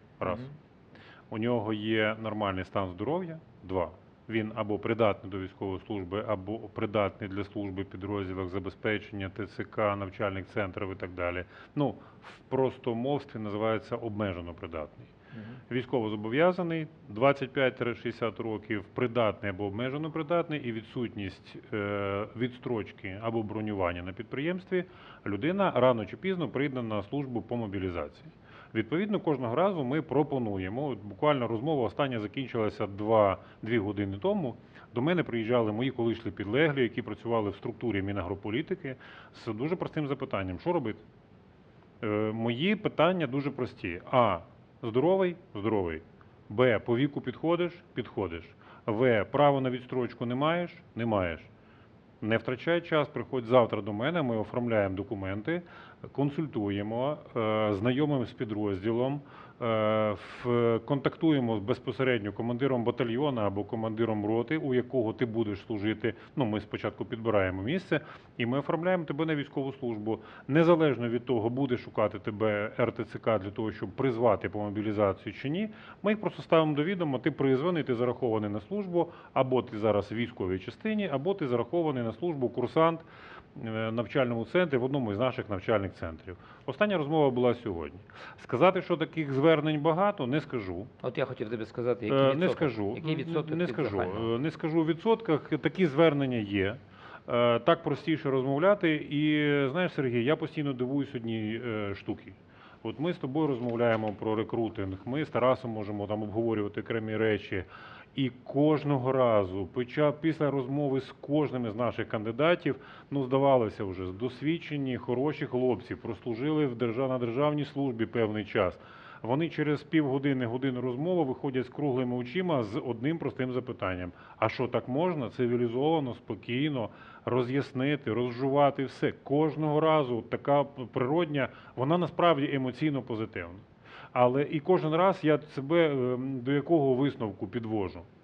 раз, Мгм. у нього є нормальний стан здоров'я, два. Він або придатний до військової служби, або придатний для служби підрозділах забезпечення ТЦК, навчальних центрів і так далі. Ну, в простомовстві називається обмежено придатний. Військово зобов'язаний 25-60 років, придатний або обмежено придатний, і відсутність е, відстрочки або бронювання на підприємстві, людина рано чи пізно прийде на службу по мобілізації. Відповідно, кожного разу ми пропонуємо. Буквально розмова остання закінчилася 2-2 години тому. До мене приїжджали мої колишні підлеглі, які працювали в структурі Мінагрополітики, з дуже простим запитанням: що робити? Е, мої питання дуже прості: А. Здоровий? Здоровий. Б. По віку підходиш? Підходиш. В. Право на відстрочку не маєш? Не маєш. Не втрачай час, приходь завтра до мене, ми оформляємо документи, консультуємо, е, знайомимо з підрозділом, контактуємо з безпосередньо командиром батальйону або командиром роти, у якого ти будеш служити. Ну, ми спочатку підбираємо місце, і ми оформляємо тебе на військову службу. Незалежно від того, буде шукати тебе РТЦК для того, щоб призвати по мобілізацію чи ні. Ми їх просто ставимо до відома, ти призваний, ти зарахований на службу, або ти зараз в військовій частині, або ти зарахований на службу курсант е, навчальному центрі в одному із наших навчальних центрів. Остання розмова була сьогодні. Сказати, що таких звернень багато, не скажу. От я хотів тобі сказати, Е, який відсоток, Не скажу. який відсоток не скажу. Е, Не скажу в відсотках. Такі звернення є. Е, Так простіше розмовляти. І знаєш, Сергій, я постійно дивуюсь одній е, штуки. От ми з тобою розмовляємо про рекрутинг, ми з Тарасом можемо там обговорювати окремі речі. І кожного разу, пича- після розмови з кожним із наших кандидатів, ну здавалося вже досвідчені, хороші хлопці, прослужили в держав... на державній службі певний час. Вони через півгодини, годину розмови виходять з круглими очима з одним простим запитанням: а що так можна цивілізовано, спокійно роз'яснити, розжувати все кожного разу. Така природня, вона насправді емоційно позитивна. Але і кожен раз я себе ем, до якого висновку підвожу.